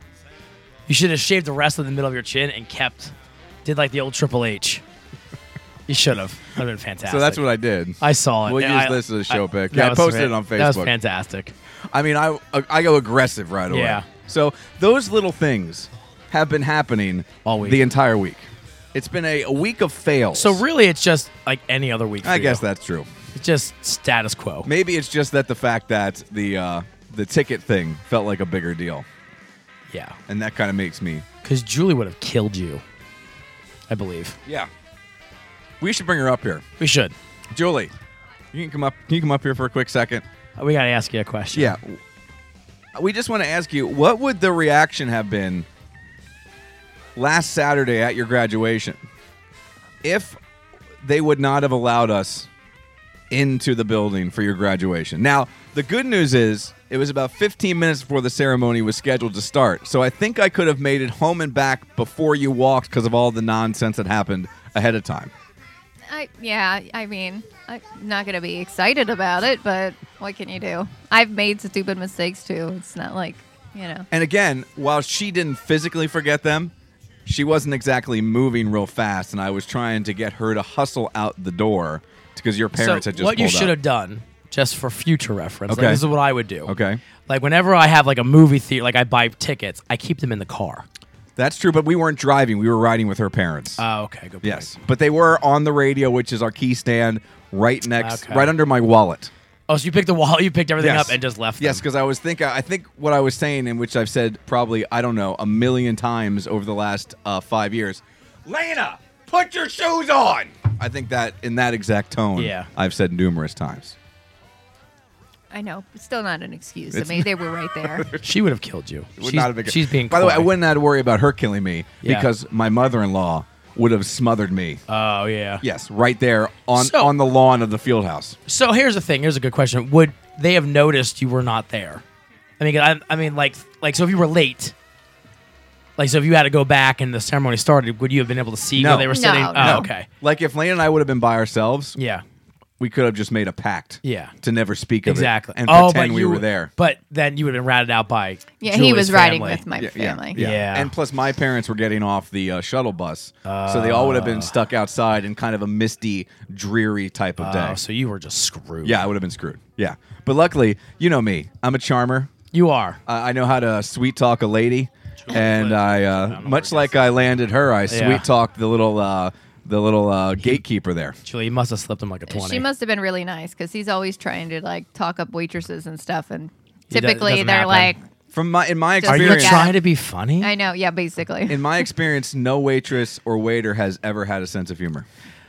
You should have shaved the rest of the middle of your chin and kept did like the old Triple H. You should have. That'd been fantastic. So that's what I did. I saw it. We'll and use I- this as a show pic. that Yeah, I was posted it on That was Facebook. fantastic. I mean, I I go aggressive right away. Yeah. So those little things have been happening All week. the entire week. It's been a, a week of fails. So really, it's just like any other week. For I guess you. that's true. it's just status quo. Maybe it's just that the fact that the uh, the ticket thing felt like a bigger deal, Yeah, and that kind of makes me. because Julie would have killed you. I believe Yeah. We should bring her up here, we should. Julie. You can come up. Can you come up here for a quick second? Uh, We gotta ask you a question. Yeah. We just want to ask you, what would the reaction have been last Saturday at your graduation if they would not have allowed us into the building for your graduation? Now, the good news is it was about 15 minutes before the ceremony was scheduled to start. So I think I could have made it home and back before you walked because of all the nonsense that happened ahead of time. I, yeah, I mean, I'm not going to be excited about it, but what can you do? I've made stupid mistakes too. It's not like, you know. And again, while she didn't physically forget them, she wasn't exactly moving real fast, and I was trying to get her to hustle out the door because your parents so had just what you pulled should up. have done, just for future reference, Okay. like, this is what I would do. Okay, Like whenever I have like a movie theater, like I buy tickets, I keep them in the car. that's true, but we weren't driving; we were riding with her parents. Oh, okay, good. Point. yes, but they were on the radio, which is our key stand, right next, Okay. right under my wallet. Oh, so you picked the wall, you picked everything Yes. up and just left. Yes, them. because I was think I think what I was saying, and which I've said probably I don't know a million times over the last uh, five years. Lana, put your shoes on. I think that in that exact tone, Yeah. I've said numerous times. I know. It's still not an excuse. It's- I mean, they were right there. she would have killed you. Would she's, not have been- she's being. By the way, I coy. wouldn't have to worry about her killing me Yeah. because my mother-in-law would have smothered me. Oh yeah. yes, right there on So- on the lawn of the field house. So here's the thing. Here's a good question. Would they have noticed you were not there? I mean, I, I mean, like, like, so if you were late, like, so if you had to go back and the ceremony started, would you have been able to see No. where they were No, sitting? Oh, no. okay. Like if Lane and I would have been by ourselves, Yeah. we could have just made a pact, Yeah. to never speak of Exactly. it and oh, pretend but we you were there. But then you would have been ratted out by. Yeah, he Julie's was riding family. with my family. Yeah, Yeah. And plus, my parents were getting off the uh, shuttle bus, so they all would have been Ah. stuck outside in kind of a misty, dreary type of Oh, day. so you were just screwed. yeah, I would have been screwed. Yeah, but luckily, you know me, I'm a charmer. you are. I I know how to sweet talk a lady, and I, uh, much like I landed her, I Yeah. sweet talked the little, uh, the little uh, gatekeeper there. Julie, you must have slipped him like a twenty. She must have been really nice because he's always trying to like talk up waitresses and stuff. And does- it typically doesn't they're happen. like, From my in my Just are you experience, look at- trying to be funny? I know. Yeah, basically. in my experience, no waitress or waiter has ever had a sense of humor.